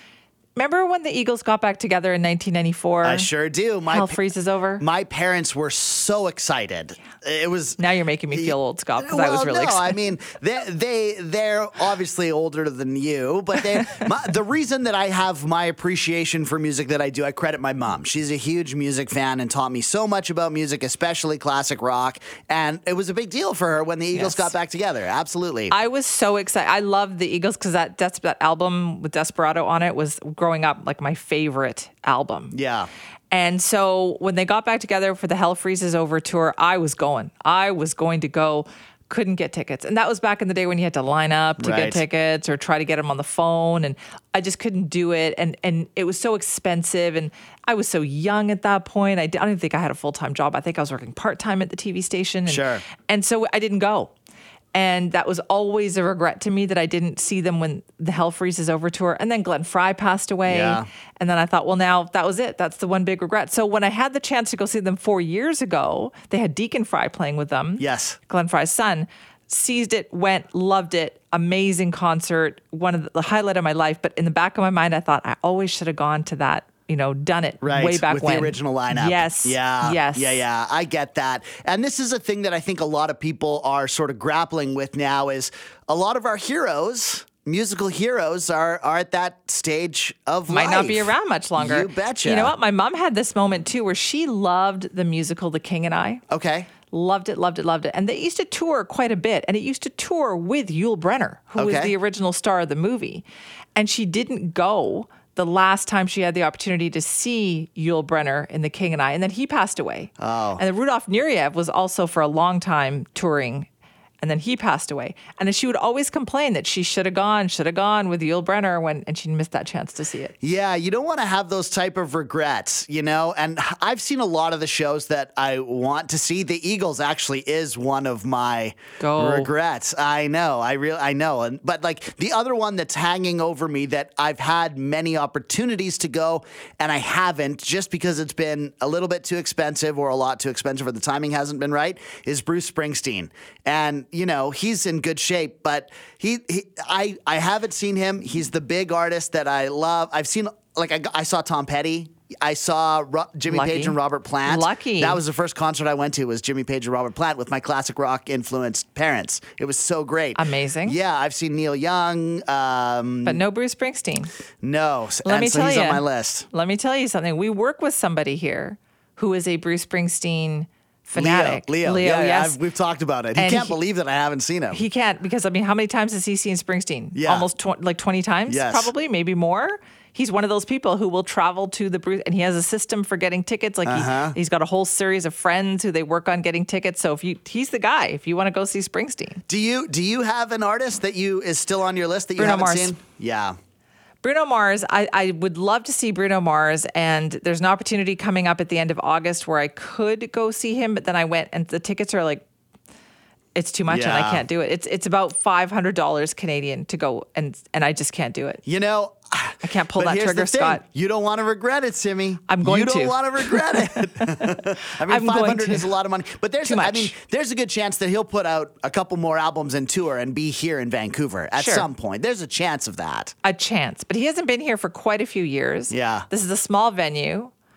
Remember when the Eagles got back together in 1994? I sure do. My Hell pa- freezes over. My parents were so excited. It was now you're making me feel old, Scott, because I was Well, really no, excited. I mean, they they they're obviously older than you, but they my, the reason that I have my appreciation for music that I do, I credit my mom. She's a huge music fan and taught me so much about music, especially classic rock, and it was a big deal for her when the Eagles Yes. got back together. Absolutely. I was so excited. I loved the Eagles because that Des- that album with Desperado on it was growing up like my favorite album. yeah. And so when they got back together for the Hell Freezes Over tour, I was going. I was going to go. Couldn't get tickets. And that was back in the day when you had to line up to get Right. tickets or try to get them on the phone. And I just couldn't do it. And and it was so expensive. And I was so young at that point. I d- I don't even think I had a full time job. I think I was working part time at the TV station. And, Sure. And so I didn't go. And that was always a regret to me that I didn't see them when the Hell Freezes Over tour. And then Glenn Fry passed away. Yeah. And then I thought, well, now that was it. That's the one big regret. So when I had the chance to go see them four years ago, they had Deacon Fry playing with them. Yes. Glenn Fry's son seized it, went, loved it. Amazing concert, one of the, the highlight of my life. But in the back of my mind, I thought I always should have gone to that. You know, done it Right. way back with when the original lineup. Yes. Yeah. Yes. Yeah. Yeah. I get that. And this is a thing that I think a lot of people are sort of grappling with now is a lot of our heroes, musical heroes, are are at that stage of might life. not be around much longer. You betcha. You know what? My mom had this moment too where she loved the musical The King and I. Okay. Loved it, loved it, loved it. And they used to tour quite a bit. And it used to tour with Yul Brenner, who was Okay. the original star of the movie. And she didn't go the last time she had the opportunity to see Yul Brenner in The King and I. And then he passed away. Oh. And then Rudolf Nureyev was also for a long time touring. And then he passed away. And then she would always complain that she should have gone, should have gone with Yul Brenner when, and she missed that chance to see it. Yeah, you don't want to have those type of regrets, you know? And I've seen a lot of the shows that I want to see. The Eagles actually is one of my Go. regrets. I know. I real I know. And but like the other one that's hanging over me that I've had many opportunities to go and I haven't just because it's been a little bit too expensive or a lot too expensive or the timing hasn't been right is Bruce Springsteen. And you know, he's in good shape, but he, he I I haven't seen him. He's the big artist that I love. I've seen like I, I saw Tom Petty. I saw Ro- Jimmy Lucky. Page and Robert Plant. Lucky. That was the first concert I went to was Jimmy Page and Robert Plant with my classic rock influenced parents. It was so great. Amazing. Yeah, I've seen Neil Young. Um, But no Bruce Springsteen. no, s- Let and me so tell he's you. on my list. Let me tell you something. We work with somebody here who is a Bruce Springsteen fanatic. Leo, Leo, yeah, yeah, yes. I've- we've talked about it. He And can't he- believe that I haven't seen him. he can't because I mean, how many times has he seen Springsteen? Yeah. almost tw- like twenty times, Yes. probably, maybe more. He's one of those people who will travel to the Bruce, and he has a system for getting tickets. Like Uh-huh. he, he's got a whole series of friends who they work on getting tickets. So if you, he's the guy. If you want to go see Springsteen, do you do you have an artist that you is still on your list that you Bruno haven't Mars. seen? Yeah. Bruno Mars, I, I would love to see Bruno Mars, and there's an opportunity coming up at the end of August where I could go see him, but then I went and the tickets are like, it's too much and I Yeah. can't do it. It's it's about five hundred dollars Canadian to go and and I just can't do it. You know, I can't pull but that here's trigger, the thing. Scott. You don't want to regret it, Simi. I'm going You don't to. want to regret it. I mean, I'm going 500 to. is a lot of money, but there's, Too I much. mean, there's a good chance that he'll put out a couple more albums and tour and be here in Vancouver at Sure. some point. There's a chance of that. A chance. But he hasn't been here for quite a few years. Yeah. This is a small venue